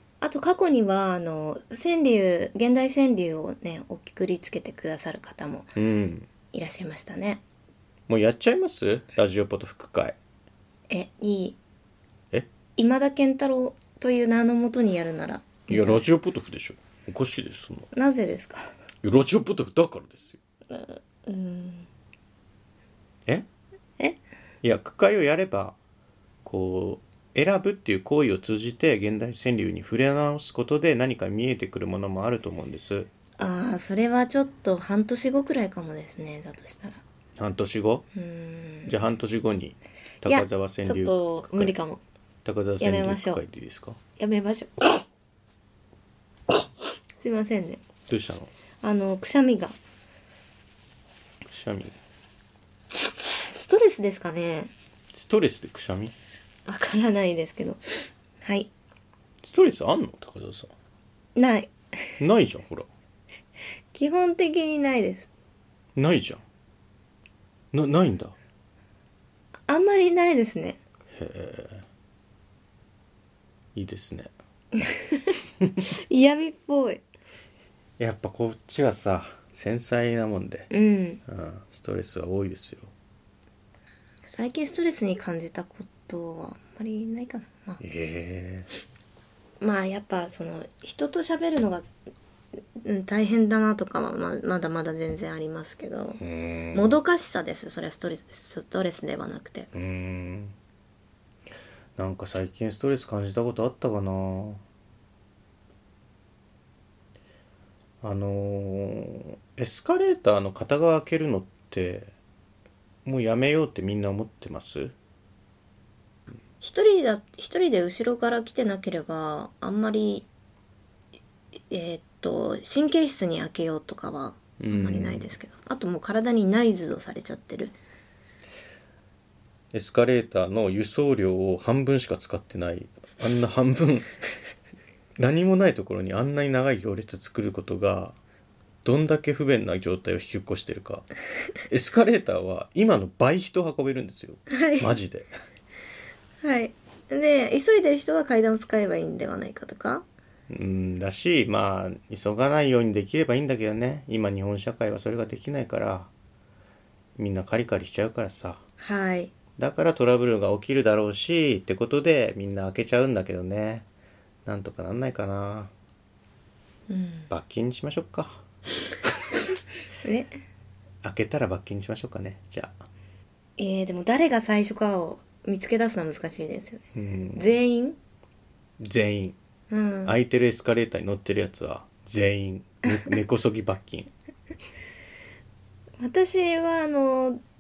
あと過去にはあの川柳現代川柳をね送りつけてくださる方もうん。いらっしゃいましたねもうやっちゃいますラジオポト副会。えいいえ今田健太郎という名のもとにやるならいや、ラジオポトフでしょ。おかしいです、そんな。なぜですかいやラジオポトフだからですよ。うんええいや、区会をやれば、こう、選ぶっていう行為を通じて現代川柳に触れ直すことで何か見えてくるものもあると思うんです。ああそれはちょっと半年後くらいかもですねだとしたら半年後うーんじゃあ半年後にいや高沢川柳ちょっと無理かもも高沢やめま川柳しょう区会でいいですかやめましょう すいませんねどうしたのあのくしゃみがくしゃみストレスですかねストレスでくしゃみわからないですけどはいストレスあんの高田さないんないじゃんほら基本的にないですないじゃんなないんだあんまりないですねいいですね嫌味っぽいやっぱこっちはさ繊細なもんで、うんうん、ストレスは多いですよ最近ストレスに感じたことはあんまりないかな、まあ、ええまあやっぱその人と喋るのがうん大変だなとかはままだまだ全然ありますけど、ー、もどかしさですそれはストレスストレスではなくてうーんなんか最近ストレス感じたことあったかなあのーエスカレーターの片側開けるのってもうやめようってみんな思ってます一人だ一人で後ろから来てなければあんまりえーっと神経質に開けようとかはあんまりないですけど、あともう体に内ズドされちゃってるエスカレーターの輸送量を半分しか使ってないあんな半分何もないところにあんなに長い行列作ることがどんだけ不便な状態を引き起こしてるかエスカレーターは今の倍人運べるんですよはいマジで はいで急いでる人は階段を使えばいいんではないかとかうんだしまあ急がないようにできればいいんだけどね今日本社会はそれができないからみんなカリカリしちゃうからさはいだからトラブルが起きるだろうしってことでみんな開けちゃうんだけどねなんとかなんないかなうん罰金にしましょうかね開けたら罰金にしましょうかねじゃあえー、でも誰が最初かを見つけ出すのは難しいですよねうん全員全員うん空いてるエスカレーターに乗ってるやつは全員 ね根こそぎ罰金私はあの